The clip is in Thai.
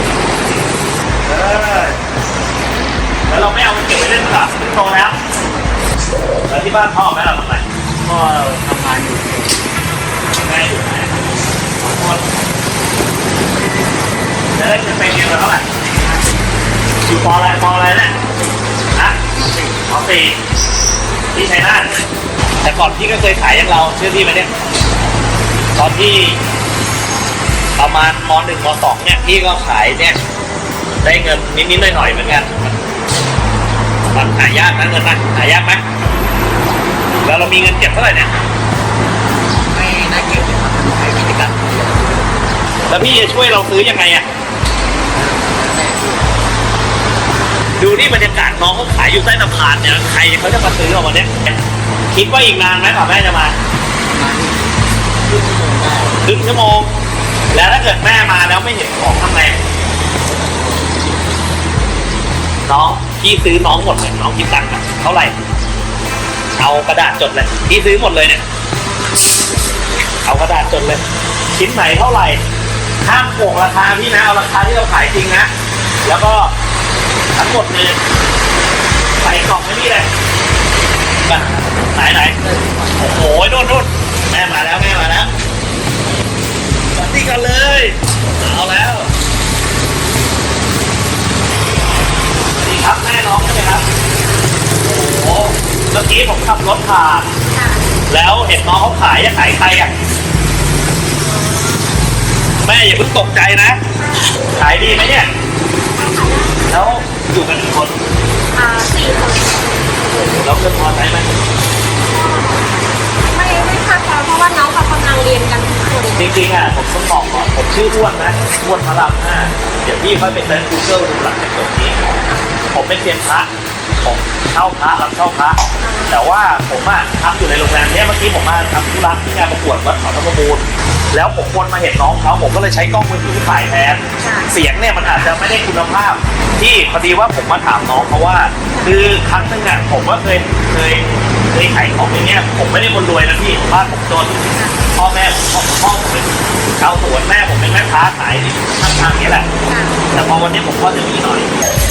แล้วเราไม่เอามันเก็บไว้เล่นหรอโตแล้วแล้วที่บ้านพ่อแม่เราทำไงก็ทำงานอยู่แม่อยู่ไหนสองคนแล้วได้เงินไปเรียนมาเท่าไหร่อยู่ปออะไรปออะไรเนี่ยอะปอสี่ที่ชัยนาทแต่ก่อนพี่ก็เคยขายอย่างเราเชื่อพี่ไหมเนี่ยตอนที่ประมาณมหนึ่งมสองเนี่ยพี่ก็ขายเนี่ยได้เงินนิดๆหน่อยๆเหมือนกัน มันหายากนะเงินนะหายากไหมแล้วเรามีเงินเก็บเท่าไหร่เนี่ยไม่น่าเก็บครับใช้กิจกรรมแล้วพี่จะช่วยเราซื้อยังไงอะดูนี่บรรยากาศน้องเขาขายอยู่ใต้สะพานเนี่ยใครเขาจะมาซื้อเอาวันเนี้ยคิดว่าอีกนานไหมกว่าแม่จะมามาที่ครึ่งชั่วโมงได้ครึ่งชั่วโมง แล้วถ้าเกิดแม่มาแล้วไม่เห็นของทำไงน้อง พี่ซื้อน้องหมดเลยน้องคิดตังค์อะเท่าไหร่ เอากระดาษจดเลยพี่ซื้อหมดเลยเนี่ยเอากระดาษจดเลย ชิ้นไหนเท่าไหร่ห้ามโกงราคาพี่นะเอาราคาที่เราขายจริงนะแล้วก็ทั้งหมดเลยใส่กล่องให้พี่เลยมาไหนไหนโอ้โหนู่นนู่นแม่มาแล้วแม่มาแล้วสวัสดีกันเลย เอาแล้วสวัสดี ครับแม่น้องใช่ไหมครับโอ้โหเมื่อกี้ผมขับรถผ่านแล้วเห็นน้องเขาขายจะขายใครอะ แม่อย่าเพิ่งตกใจนะ ขายดีไหมเนี่ย แล้วอยู่กันกี่คนอ่าสี่คนแล้วเพื่อนพอใช้ไหมไม่ไม่ค่าพอเพราะว่าน้องเขากำลังเรียนกันทุกคน จริงๆอะผมต้องบอกก่อนผมชื่ออ้วนนะอ้วนพระรามห้าเดี๋ยวพี่ค่อยไปเซิร์ชกูเกิลดูหลังจากจบนี้ ผมเป็นเซียนพระผมเช่าพระรับเช่าพระแต่ว่าผมอะทำอยู่ในโรงแรมเนี้ยเมื่อกี้ผมมาทำธุระที่งานประกวดวัดเขาธรรมบูรณ์แล้วผมวนมาเห็นน้องเขาผมก็เลยใช้กล้องมือถือถ่ายแทนเสียงเนี่ยมันอาจจะไม่ได้คุณภาพ ที่พอดีว่าผมมาถามน้องเขาว่า คือครั้งหนึงอะผมก็เคยเคยเคยขายของอย่างเงี้ยผมไม่ได้คนรวยนะพี่บ้านผมจนพ่อแม่ผมาวสวนแม่ผมเป็นแม่ค้าขายข้างทางนี้แหละ แต่พอวันนี้ผมก็จะมีหน่อย